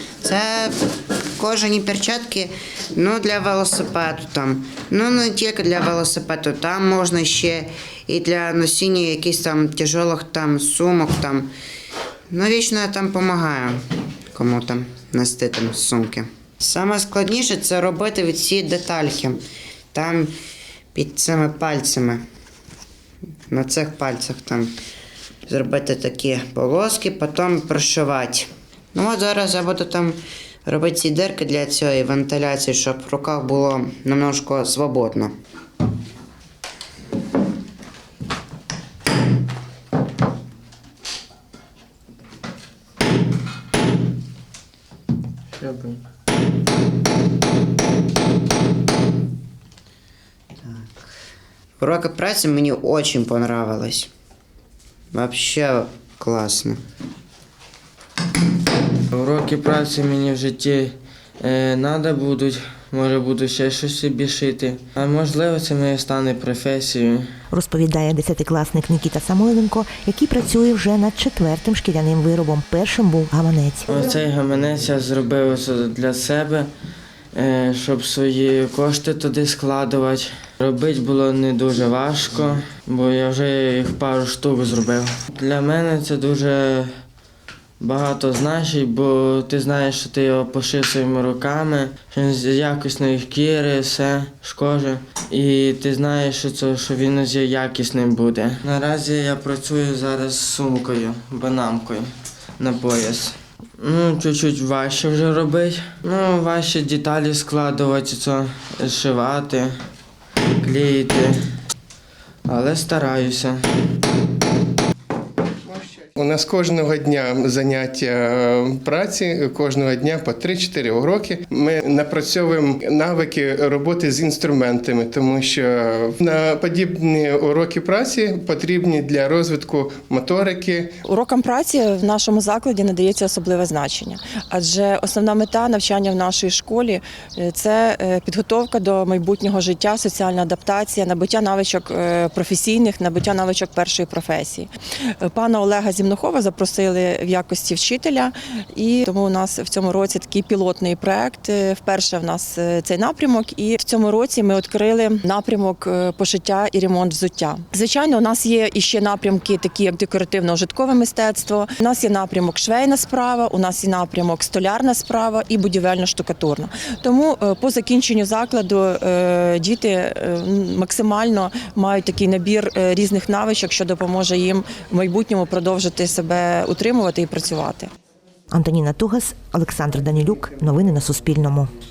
Це кожані перчатки ну, для велосипеду. Там. Ну, не тільки для велосипеду, там можна ще і для носіння якихось там тяжелих там, сумок. Там. Ну, вічно я там допомагаю кому там нести там сумки. Саме складніше це робити від ці детальки. Там під цими пальцями. На цих пальцях там зробити такі полоски, потім прошивати. Ну от зараз я буду там робити ці дирки для цієї вентиляції, щоб в руках було немножко свободно. Уроки праці мені дуже понравилось. Вообще класно. Уроки праці мені в житті е, надо будуть. Може буду ще щось собі шити. А можливо, це моє стане професією. розповідає десятикласник Нікіта Самойленко, який працює вже над четвертим шкіряним виробом. Першим був гаманець. Оцей гаманець я зробив для себе, е, щоб свої кошти туди складувати. Робити було не дуже важко, бо я вже їх пару штук зробив. Для мене це дуже багато значить, бо ти знаєш, що ти його пошив своїми руками, з якісної шкіри, все з кожи. І ти знаєш, що, це, що він якісним буде. Наразі я працюю зараз з сумкою, банамкою на пояс. Ну, чуть-чуть важче вже робити. Ну, важче деталі складувати, це, зшивати, клеїти. Але стараюся. У нас кожного дня заняття е, праці, кожного дня по 3-4 уроки. Ми напрацьовуємо навики роботи з інструментами, тому що на подібні уроки праці потрібні для розвитку моторики, Урокам праці в нашому закладі надається особливе значення, адже основна мета навчання в нашій школі е, це е, підготовка до майбутнього життя, соціальна адаптація, набуття навичок професійних, набуття навичок першої професії. Пана Олега Зімнухова запросили в якості вчителя, і тому у нас в цьому році такий пілотний проект. Е, Вперше в нас е, цей напрямок, і в цьому році ми відкрили напрямок е, пошиття і ремонт взуття. Звичайно, у нас є іще напрямки, такі як декоративно-ужиткове мистецтво. У нас є напрямок швейна справа, у нас є напрямок столярна справа і будівельно-штукатурна. Тому по закінченню закладу діти максимально мають такий набір різних навичок, що допоможе їм в майбутньому продовжити себе утримувати і працювати. Антоніна Тугас, Олександр Данілюк. Новини на Суспільному.